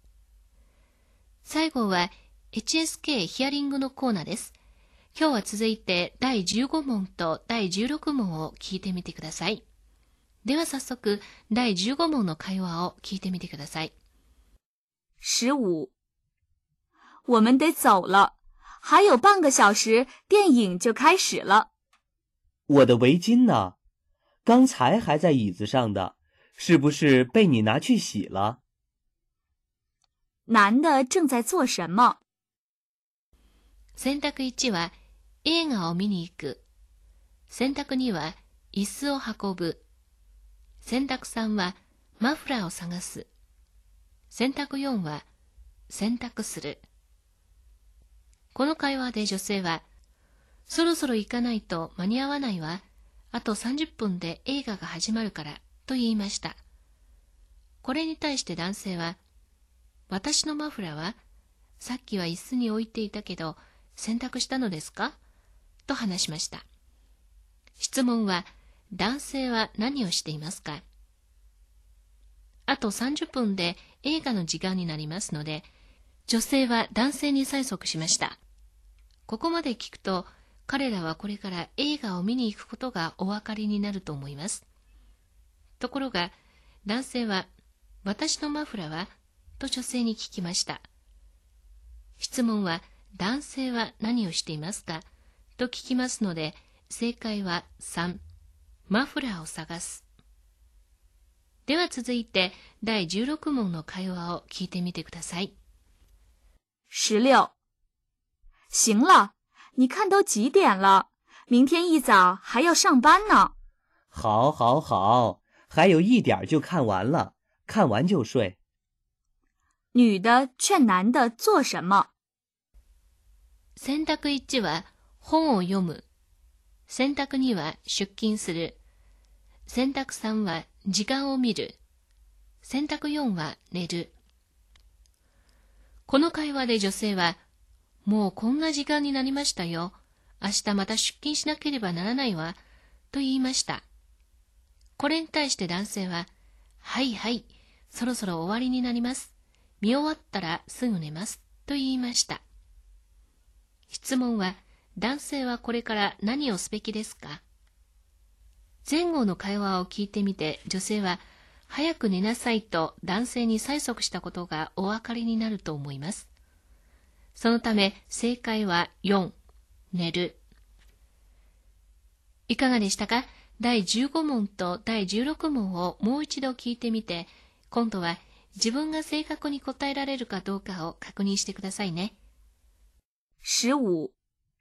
最後は HSK ヒアリングのコーナーです。今日は続いて第15問と第16問を聞いてみてください。では早速第15問の会話を聞いてみてください。十五，我们得走了，还有半个小时，电影就开始了。我的围巾呢？刚才还在椅子上的，是不是被你拿去洗了？男的正在做什么？選択1は映画を見に行く。選択2は椅子を運ぶ。選択3はマフラーを探す。選択4は洗濯する。この会話で女性は、そろそろ行かないと間に合わないわ。あと30分で映画が始まるから、と言いました。これに対して男性は、私のマフラーはさっきは椅子に置いていたけど、洗濯したのですか？と話しました。質問は、男性は何をしていますか？あと30分で映画の時間になりますので、女性は男性に催促しました。ここまで聞くと、彼らはこれから映画を見に行くことがお分かりになると思います。ところが、男性は、私のマフラーはと女性に聞きました。質問は、男性は何をしていますか？と聞きますので、正解は3、マフラーを探す。では続いて、第16問の会話を聞いてみてください。十六，行了，你看都几点了？明天一早还要上班呢。好，好，好，还有一点就看完了，看完就睡。女的劝男的做什么？選択1は本を読む。選択2は出勤する。選択3は時間を見る。選択4は寝る。この会話で女性は、もうこんな時間になりましたよ。明日また出勤しなければならないわ。と言いました。これに対して男性は、はいはい、そろそろ終わりになります。見終わったらすぐ寝ます。と言いました。質問は、男性はこれから何をすべきですか？前後の会話を聞いてみて、女性は、早く寝なさいと男性に催促したことがお分かりになると思います。そのため、正解は4、寝る。いかがでしたか？第15問と第16問をもう一度聞いてみて、今度は自分が正確に答えられるかどうかを確認してくださいね。十五，